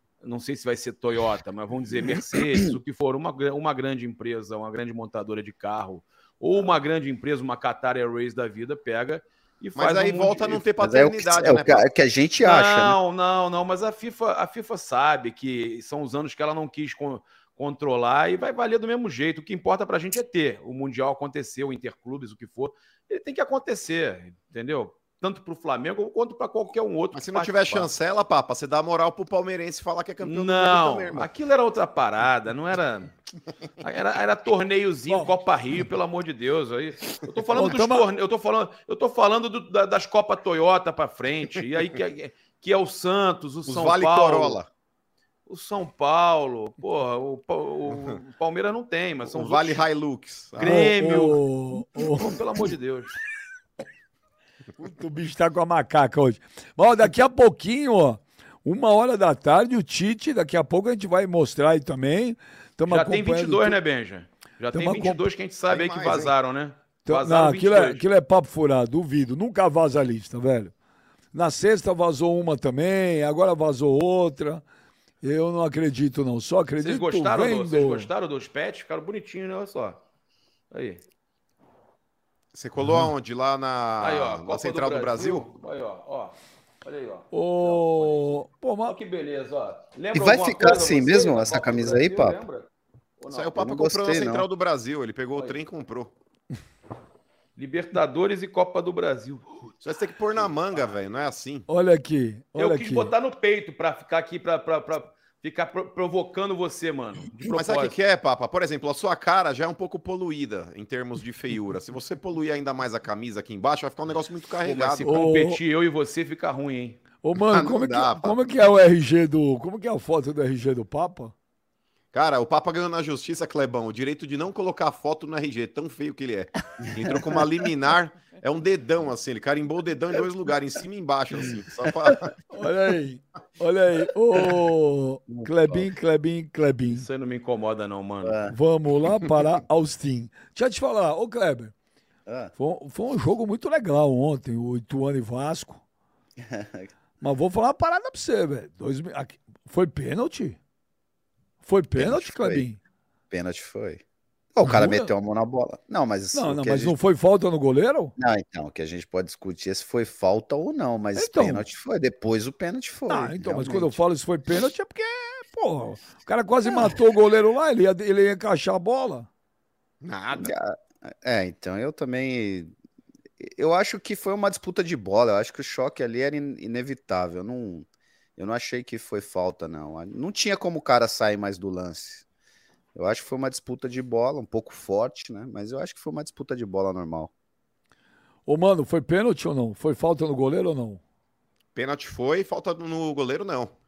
Não sei se vai ser Toyota, mas vamos dizer Mercedes, o que for, uma, uma grande empresa, uma grande montadora de carro, ou uma grande empresa, uma Qatar Airways da vida, pega e faz. Mas aí um volta a não ter Mas é o que, paternidade, é o né? que, é o que a gente acha, né? não, não, não, mas a FIFA, a FIFA sabe que são os anos que ela não quis con- controlar e vai valer do mesmo jeito. O que importa pra gente é ter o Mundial acontecer, o Interclubes, o que for. Ele tem que acontecer, entendeu? Tanto pro Flamengo quanto pra qualquer um outro. Mas se não tiver chancela, papa, você dá moral pro palmeirense falar que é campeão do Não, também, irmão. aquilo era outra parada, não era. Era, era torneiozinho, Bom. Copa Rio, pelo amor de Deus. Aí, eu tô falando dos tamo- torne... eu tô falando, eu tô falando do- da- das Copa Toyota pra frente. E aí que é, que é o Santos, o Os São Vale Paulo. Corolla. O São Paulo, porra, o, Pa- o Palmeiras não tem, mas são O os Vale outros- Hilux. Grêmio. O, o- Pô, pelo amor de Deus. O bicho tá com a macaca hoje. Bom, daqui a pouquinho, ó, uma hora da tarde, o Tite, daqui a pouco a gente vai mostrar aí também. Tamo Já tem acompanhando 22, tudo. né, Benja? Já Tamo tem 22 que a gente sabe Tem aí que mais, vazaram, né? Então, Vazaram não, aquilo é, 22. aquilo é papo furado, duvido. Nunca vaza a lista, velho. Na sexta vazou uma também, agora vazou outra. Eu não acredito, não. Só acredito Vocês gostaram, do, vocês gostaram dos pets? Ficaram bonitinhos, né? Olha só. Aí. Você colou aonde? Lá na, Aí, ó. na Central do Brasil? Aí, ó. ó. Olha aí, ó. Ô, Pô, Olha mas que beleza, ó. Lembra E vai ficar assim você mesmo, essa Copa do camisa aí, Brasil? Ou não? Saiu o Papa não comprou na gostei, não. Central do Brasil. Ele pegou o Aí. trem e comprou. Libertadores e Copa do Brasil. Você vai ter que pôr na manga, velho. Não é assim. olha aqui, olha Eu aqui. quis botar no peito pra ficar aqui, pra, pra, pra ficar pro- provocando você, mano. Mas sabe o que, que é, Papa? Por exemplo, a sua cara já é um pouco poluída em termos de feiura. Se você poluir ainda mais a camisa aqui embaixo, vai ficar um negócio muito mas carregado. se competir eu e você, fica ruim, hein? Ô, mano, Ah, como, é dá, que, pá. como é que é o RG do. Como que é a foto do RG do Papa? Cara, o Papa ganhou na justiça, Clebão, o direito de não colocar foto no RG, tão feio que ele é. Ele entrou com uma liminar, é um dedão assim, ele carimbou o dedão em dois lugares, em cima e embaixo, assim. Só pra... Olha aí, olha aí. Ô, Clebin, Clebin. Isso aí não me incomoda, não, mano. Ah, Vamos lá para Austin. Deixa eu te falar, ô Kleber, ah. foi, um- foi um jogo muito legal ontem, o Ituano e Vasco. Mas vou falar uma parada pra você, velho. Dois Foi pênalti? Foi pênalti, Pênalti foi. Clebin? Pênalti foi. O cara Jura? meteu a mão na bola. Não, mas. Não, o não, a mas gente- não foi falta no goleiro? Não, então, o que a gente pode discutir é se foi falta ou não, mas Então. pênalti foi. Depois o pênalti foi. Ah, então, mas realmente. quando eu falo se foi pênalti é porque, porra, o cara quase matou o goleiro lá, ele ia, ele ia encaixar a bola. Nada. É, então eu também. Eu acho que foi uma disputa de bola. Eu acho que o choque ali era in- inevitável. Eu não, eu não achei que foi falta, não. Não tinha como o cara sair mais do lance. Eu acho que foi uma disputa de bola, um pouco forte, né? Mas eu acho que foi uma disputa de bola normal. Ô, mano, foi pênalti ou não? Foi falta no goleiro ou não? Pênalti foi, falta no goleiro, não.